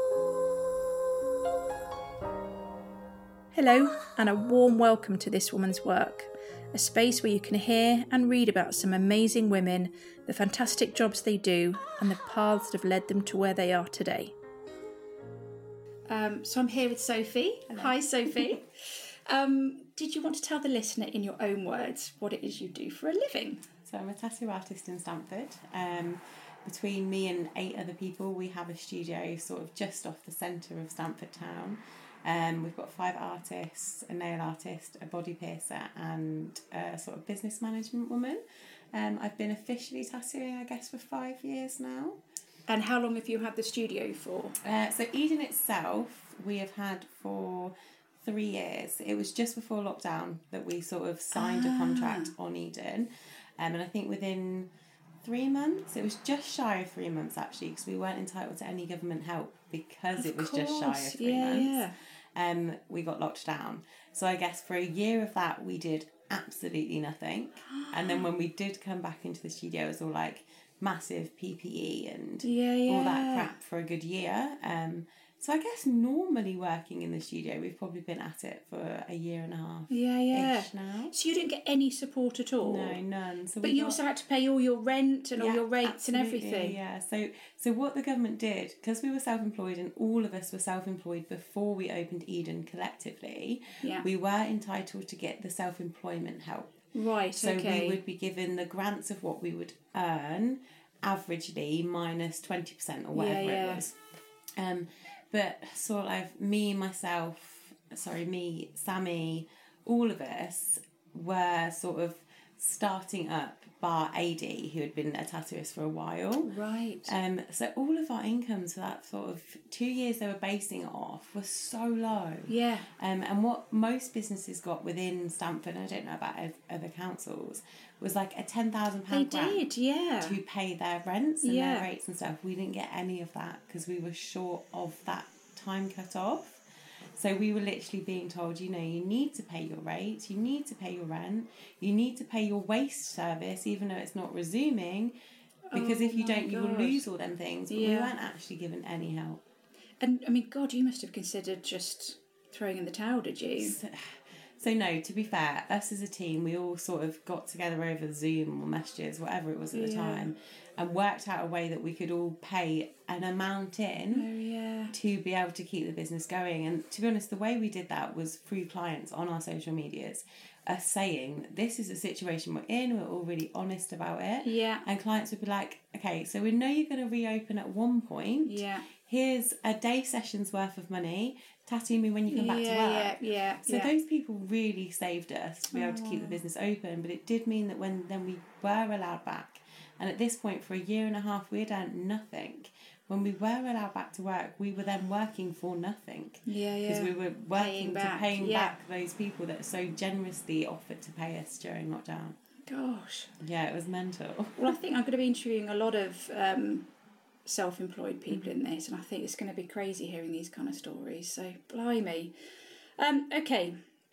Hello, and a warm welcome to This Woman's Work, a space where you can hear and read about some amazing women, the fantastic jobs they do, and the paths that have led them to where they are today. Um, so I'm here with Sophie. Hi, Sophie. um, did you want to tell the listener in your own words what it is you do for a living? So I'm a tattoo artist in Stamford. Um, between me and eight other people, we have a studio sort of just off the centre of Stamford town. Um, we've got five artists, a nail artist, a body piercer, and a sort of business management woman. Um, I've been officially tattooing, I guess, for five years now. And how long have you had the studio for? Uh, so Eden itself, we have had for three years. It was just before lockdown that we sort of signed Ah. a contract on Eden, um, and I think within three months, it was just shy of three months actually, because we weren't entitled to any government help because it was just shy of three yeah, months yeah. um, we got locked down. So I guess for a year of that, we did absolutely nothing. And then when we did come back into the studio, it was all like massive PPE and Yeah, all that yeah. crap for a good year. Um, so I guess normally working in the studio, we've probably been at it for a year and a half Yeah, yeah. ish now. So you didn't get any support at all? No, none. So But we you got- also had to pay all your rent and all Yeah, your rates and absolutely, everything. Yeah. So so what the government did because we were self-employed and all of us were self-employed before we opened Eden collectively. Yeah. We were entitled to get the self-employment help. Right, So okay. we would be given the grants of what we would earn averagely minus 20% or whatever yeah. it was. Um, but sort of me, myself, sorry, me, Sammy, all of us were sort of starting up bar AD, who had been a tattooist for a while. Right. Um, so all of our incomes for that sort of two years they were basing it off were so low. yeah. Um, and what most businesses got within Stamford, I don't know about ev- other councils, was like a ten thousand They pound grant did, yeah. to pay their rents and Yeah. their rates and stuff. We didn't get any of that because we were short of that time cut off. So we were literally being told, you know, you need to pay your rates, you need to pay your rent, you need to pay your waste service, even though it's not resuming, because Oh if you my don't, you will God. lose all them things. But we Yeah. weren't actually given any help. And I mean, God, you must have considered just throwing in the towel, did you? So no, to be fair, us as a team, we all sort of got together over Zoom or messages, whatever it was at the Yeah. time, and worked out a way that we could all pay an amount in Oh, yeah. to be able to keep the business going. And to be honest, the way we did that was through clients on our social medias, us saying this is the situation we're in. We're all really honest about it. Yeah. And clients would be like, okay, so we know you're going to reopen at one point. Yeah. Here's a day session's worth of money. Tattoo me when you come back to yeah, work. yeah, yeah, So yeah. Oh. those people really saved us to be able to keep the business open, but it did mean that when then we were allowed back, and at this point for a year and a half we had earned nothing. When we were allowed back to work, we were then working for nothing yeah, because yeah. we were Paying working back, to paying yeah. back those people that so generously offered to pay us during lockdown. Gosh. Yeah, it was mental. Well, I think I'm going to be interviewing a lot of um, self employed people Mm-hmm. in this, and I think it's going to be crazy hearing these kind of stories. So, blimey. Um, okay,